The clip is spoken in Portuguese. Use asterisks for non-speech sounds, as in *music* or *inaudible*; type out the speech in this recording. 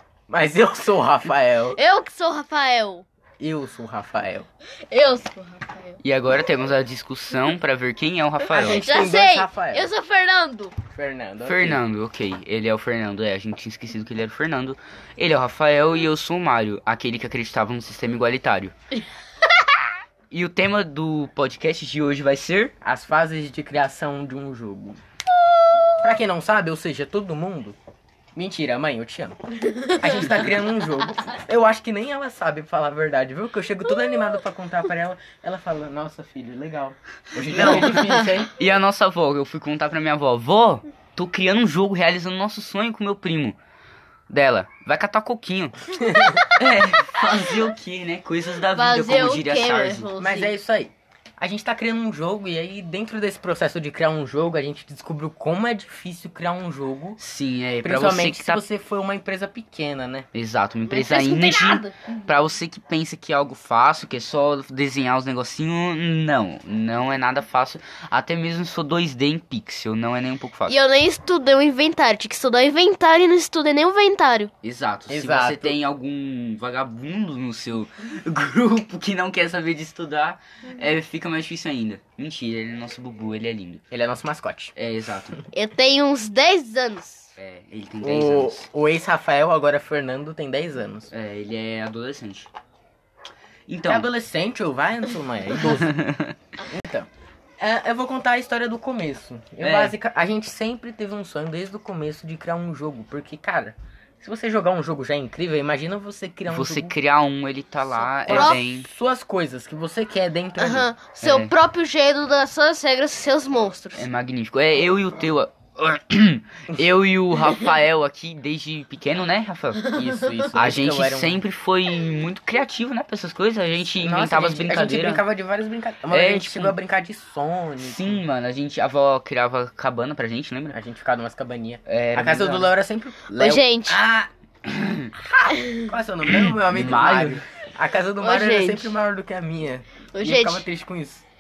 Mas eu sou o Rafael. Eu que sou o Rafael! Eu sou o Rafael. Eu sou o Rafael. E agora temos a discussão pra ver quem é o A Rafael. gente Já tem dois sei! Rafael. Eu sou o Fernando! tá Fernando. ok. Fernando, ok. Ele é o Fernando, é. A gente tinha esquecido que ele era o Fernando. Ele é o Rafael e eu sou o Mário, aquele que acreditava no sistema *laughs* igualitário. e o tema do podcast de hoje vai ser. As fases de criação de um jogo. Pra quem não sabe, ou seja, todo mundo. Mentira, mãe, eu te amo. A gente tá criando um jogo. Eu acho que nem ela sabe falar a verdade, viu? Que eu chego toda animada pra contar pra ela. Ela fala, nossa, filho, legal. Hoje tá Não. difícil, hein? E a nossa avó, eu fui contar pra minha avó: Vó, tô criando um jogo realizando nosso sonho com meu primo. Dela, vai catar *laughs* coquinho. é, fazer o que, né? Coisas da vida, Fazer como o diria quê, meu Charles. irmão? Mas Sim. é isso aí. A gente tá criando um jogo e aí dentro desse processo de criar um jogo, a gente descobriu como é difícil criar um jogo. Sim, é. Pra você Principalmente que tá. se você for uma empresa pequena, né? Exato, uma Não empresa fez com indie. nada. Pra você que pensa que é algo fácil, que é só desenhar os negocinhos, não, não é nada fácil. Até mesmo se for 2D em pixel, não é nem um pouco E fácil. eu nem estudei o inventário, tinha que estudar o inventário e não estudei nem o inventário. Exato. Exato. Se você tem algum vagabundo no seu *laughs* grupo que não quer saber de estudar, é, fica mais difícil ainda. Mentira, ele é nosso bubu, ele é lindo. Ele é nosso mascote. É, exato. Eu tenho uns 10 anos. É, ele tem 10 O, anos. o ex-Rafael, agora Fernando, tem 10 anos. É, ele é adolescente. É Então, adolescente, ou vai, não sou mãe, *laughs* é idoso. então, é, eu vou contar a história do começo. Eu, É. basica- a gente sempre teve um sonho desde o começo de criar um jogo, porque, cara, se você jogar um jogo já é incrível, imagina você criar um você jogo criar um, ele tá lá, é Só- é bem. suas coisas que você quer dentro Aham. ali. Seu É. próprio jeito, das suas regras, seus monstros. É magnífico. É eu e o teu. a- *clears throat* Eu e o Rafael aqui desde pequeno, né, Rafael? Isso, isso. A Desde que gente eu era um- sempre foi muito criativo, né, pra essas coisas. A gente Nossa, a inventava as gente- A gente brincadeiras. brincava de várias brincadeiras. Uma É, vez a gente tipo- chegou a brincar de Sonic. Sim, mano, a gente. A avó criava cabana pra gente, lembra? A gente ficava numas cabaninhas. É, A casa do Léo era sempre. Ô, Léo. gente, Ah! *coughs* Qual é seu nome? Não, meu amigo Mário. Mário. A casa do Ô, Mário era gente. sempre maior do que a minha. e ô, eu ficava gente, triste com isso.